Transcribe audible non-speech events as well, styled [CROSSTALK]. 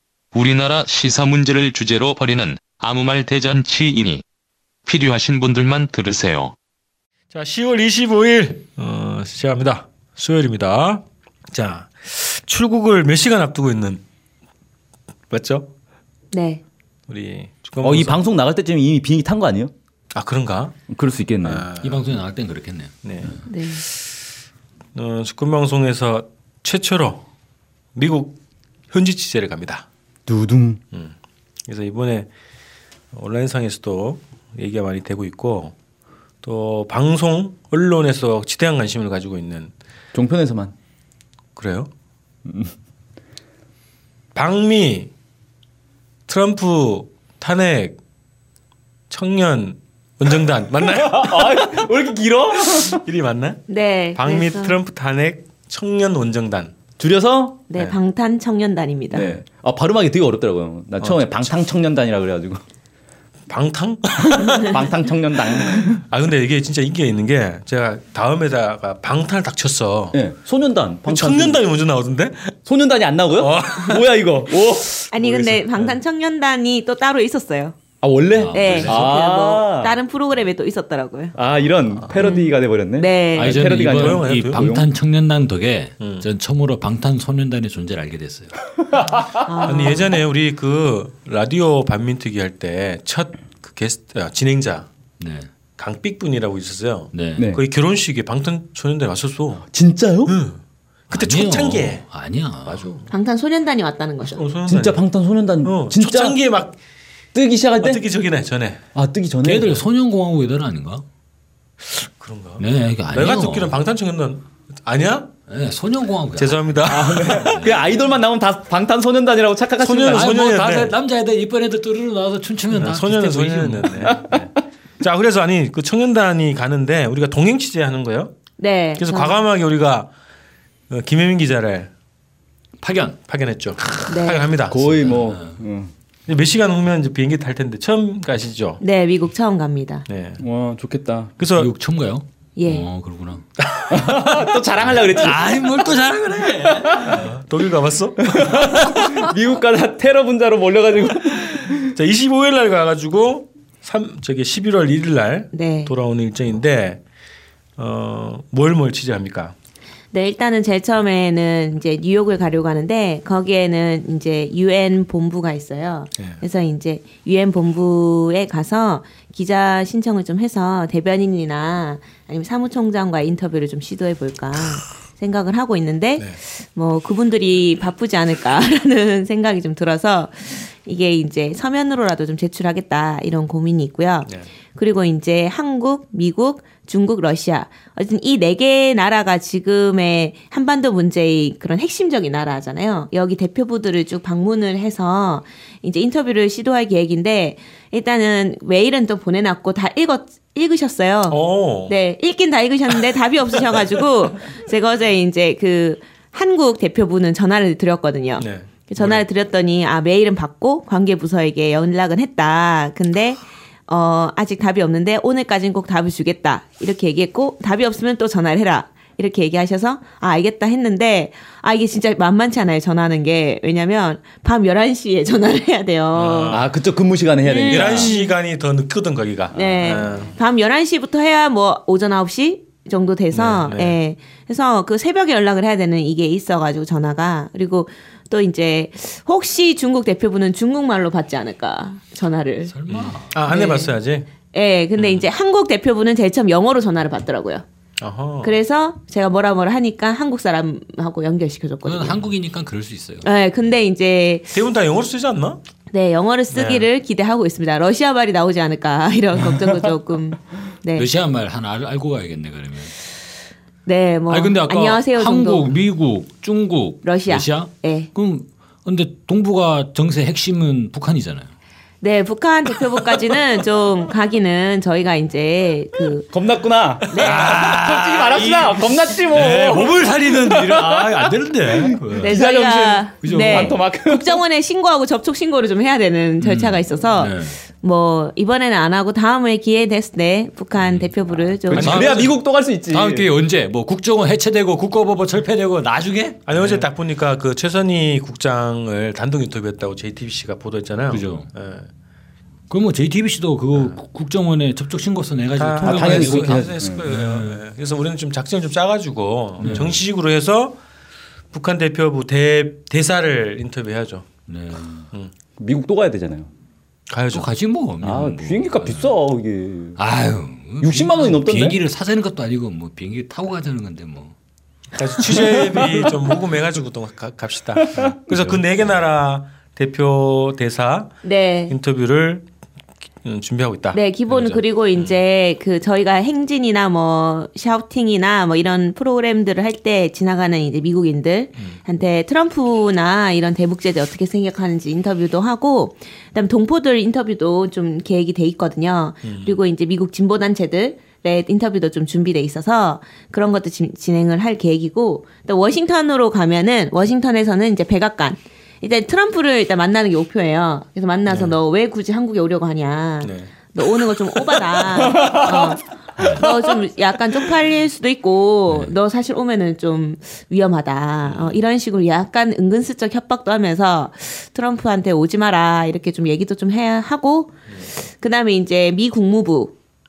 우리나라 시사 문제를 주제로 벌이는 아무 말 대잔치이니 필요하신 분들만 들으세요. 자, 10월 25일 어, 시작합니다. 수요일입니다. 자, 출국을 몇 시간 앞두고 있는 맞죠? 네. 우리 어, 이 주권방송- 방송 나갈 때쯤 이미 비행기 탄 거 아니에요? 아 그런가? 그럴 수 있겠네요. 아. 이 방송에 나갈 땐 그렇겠네요. 네. 네. 어, 주권 방송에서 최초로 미국 현지 취재를 갑니다. 두둥. 그래서 이번에 온라인상에서도 얘기가 많이 되고 있고 또 방송 언론에서 지대한 관심을 가지고 있는 종편에서만. 그래요? 방미 트럼프 탄핵 청년 원정단 맞나요? [LAUGHS] 왜 이렇게 길어? 이리 맞나? 네. 방미 그래서- 트럼프 탄핵 청년 원정단 줄여서? 네, 방탄 청년단입니다. 네. 아, 발음하기 되게 어렵더라고요. 나 처음에 방탕 청년단이라 그래가지고. 방탕? 방탕 청년단. 아 근데 이게 진짜 인기가 있는 게 제가 다음에다가 방탄을 딱 쳤어. 네. 소년단. 방탄 청년단이 먼저 나오던데? 소년단이 안 나오고요? 어. [LAUGHS] 뭐야 이거? 오. 아니 근데 방탄 청년단이 또 따로 있었어요. 아 원래? 아, 네. 그래요? 그냥 아. 뭐 다른 프로그램에 또 있었더라고요. 이런 패러디가 돼버렸네. 네. 아니 아니, 저는 패러디가 아니라 이번 조용해요, 이 조용. 방탄 청년단 덕에 전 처음으로 방탄 소년단의 존재를 알게 됐어요. 아니 예전에 우리 그 라디오 반민특위 할 때 첫 그 게스트 아, 진행자 네, 강삑 분이라고 있었어요. 네. 네. 거의 결혼식에 방탄 소년단 왔었어. 진짜요? 그때 아니에요. 초창기에. 아니야. 맞아. 어, 방탄 소년단이 왔다는 거죠. 소년단이. 진짜 방탄 소년단. 어, 진짜 초창기에 막 뜨기 시작할 때? 어떻게 저기네 전에 아 뜨기 전에. 걔들 소년공화국 애들 아닌가? 그런가. 네, 이게 아니에요. 내가 듣기로는 방탄 소년단 아니야? 네, 아, 소년공화국. 죄송합니다. 그 아이돌만 나오면 다 방탄 소년단이라고 착각하시는 소년은 거예요. 아니 뭐 소년이었네. 네, 다 남자애들 이쁜 애들 뚜루루 나와서 춤추면 다 [LAUGHS] 소년은 비슷해 보이지 뭐. 소년이었네. 네. 자 그래서 아니 그 청년단이 가는데 우리가 동행 취재하는 거예요. 네. 그래서 저- 과감하게 우리가 어, 김혜민 기자를 네. 파견. 파견했죠. 네. 파견합니다. 거의 뭐. 응. 이제 몇 시간 후면 이제 비행기 탈 텐데 처음 가시죠. 네, 미국 처음 갑니다. 네. 와 좋겠다. 그래서 미국 처음 가요? 예. 어, 그러구나. 또 자랑하려 그랬지. 아이 뭘 또 자랑을 해. 독일 가봤어? 미국 가다 테러 분자로 몰려가지고. 자 25일 날 가가지고 삼 저기 11월 1일 날 네. 돌아오는 일정인데 어뭘뭘 취재합니까? 네, 일단은 제일 처음에는 이제 뉴욕을 가려고 하는데 거기에는 이제 UN 본부가 있어요. 그래서 이제 UN 본부에 가서 기자 신청을 좀 해서 대변인이나 아니면 사무총장과 인터뷰를 좀 시도해 볼까 생각을 하고 있는데 뭐 그분들이 바쁘지 않을까라는 [LAUGHS] 생각이 좀 들어서 이게 이제 서면으로라도 좀 제출하겠다 이런 고민이 있고요. 그리고 이제 한국, 미국, 중국, 러시아. 어쨌든 이 네 개의 나라가 지금의 한반도 문제의 그런 핵심적인 나라잖아요. 여기 대표부들을 쭉 방문을 해서 이제 인터뷰를 시도할 계획인데 일단은 메일은 또 보내놨고 다 읽었, 읽으셨어요. 어. 네, 읽긴 다 읽으셨는데 답이 없으셔가지고 제가 어제 이제 그 한국 대표부는 전화를 드렸거든요. 그 네. 전화를 드렸더니 아 메일은 받고 관계 부서에게 연락은 했다. 근데 어 아직 답이 없는데 오늘까지는 꼭 답을 주겠다 이렇게 얘기했고 답이 없으면 또 전화를 해라 이렇게 얘기하셔서 아 알겠다 했는데 아 이게 진짜 만만치 않아요 전화하는 게 왜냐면 밤 11시에 전화를 해야 돼요. 아 그쪽 근무 시간에 해야 되니까. 11시간이 더 늦거든 거기가. 네. 아. 밤 11시부터 해야 뭐 오전 9시 정도 돼서 네, 예. 네. 그래서 그 새벽에 연락을 해야 되는 이게 있어 가지고 전화가 그리고 또 이제 혹시 중국 대표부는 중국말로 받지 않을까 전화를. 설마. 아, 네. 안 해봤어야지. 예. 근데 음. 이제 한국 대표부는 제일 처음 영어로 전화를 받더라고요. 어허. 그래서 제가 뭐라 뭐라 하니까 한국 사람하고 연결시켜 줬거든요. 그건 한국이니까 그럴 수 있어요. 예. 근데 이제 대부분 다 영어로 쓰지 않나? 네, 영어를 쓰기를 기대하고 있습니다. 러시아 말이 나오지 않을까 [LAUGHS] 이런 걱정도 조금 네. 러시아 말 하나 알- 알고 가야겠네 그러면. 네, 뭐 아니 근데 아까 안녕하세요 한국, 정도. 미국, 중국, 러시아. 예. 그럼 근데 동북아 정세 핵심은 북한이잖아요. 네, 북한 대표부까지는 좀 가기는 저희가 이제 그 겁났구나. 네. 솔직히 말합시다. 겁났지 뭐. 몸을 사리는 일은 아, 안 되는데. 네, 기사 저희가 뭐 정신, 그죠? 반토막. 음, 국정원에 신고하고 접촉 신고를 좀 해야 되는 절차가 있어서 네. 뭐 이번에는 안 하고 다음에 기회 됐을 때 북한 대표부를 좀 음. 그렇지. 아니, 아, 그래야 다음- 미국 또 갈 수 있지. 다음 기회 언제? 뭐 국정원 해체되고 국가법원 철폐되고 나중에? 아니 어제 딱 보니까 그 최선희 국장을 단독 인터뷰했다고 JTBC가 보도했잖아요. 그죠. 예. 그럼 뭐 JTBC도 그거 국- 국정원에 접촉 신고서 내 가지고 다- 네. 아, 통 다 아, 과 당연히 했 했을, 그렇게 다 해야죠. 아, 했을 거예요. 예. 그래서 우리는 좀 작전을 좀 짜가지고 네. 정식으로 해서 북한 대표부 대 대사를 인터뷰해야죠. 네. 미국 또 가야 되잖아요. 또 가야죠. 가지 뭐. 아 뭐. 비행기값 비싸 이게. 아유. 60만 원이 넘던데? 비행기를 사자는 것도 아니고 뭐 비행기 타고 가자는 건데 뭐. 그래서 취재비 좀 모금해가지고 또 가- 갑시다. 그래서 그 네 개 나라 대표 대사 네. 인터뷰를 음, 준비하고 있다. 네, 기본 그러죠. 음. 그리고 이제 그 저희가 행진이나 뭐 샤우팅이나 뭐 이런 프로그램들을 할 때 지나가는 이제 음. 미국인들한테 트럼프나 이런 대북 제재 어떻게 생각하는지 인터뷰도 하고 그다음 동포들 인터뷰도 좀 계획이 돼 있거든요. 음. 그리고 이제 미국 진보 단체들 의 인터뷰도 좀 준비돼 있어서 그런 것도 지- 진행을 할 계획이고 또 워싱턴으로 가면은 워싱턴에서는 이제 백악관 일단 트럼프를 일단 만나는 게 목표예요. 그래서 만나서 너 왜 굳이 한국에 오려고 하냐. 네. 너 오는 거 좀 오바다. 어. 너 좀 약간 쪽팔릴 수도 있고, 너 사실 오면은 좀 위험하다. 어, 이런 식으로 약간 은근슬쩍 협박도 하면서 트럼프한테 오지 마라. 이렇게 좀 얘기도 좀 해야 하고, 그 다음에 이제 미 국무부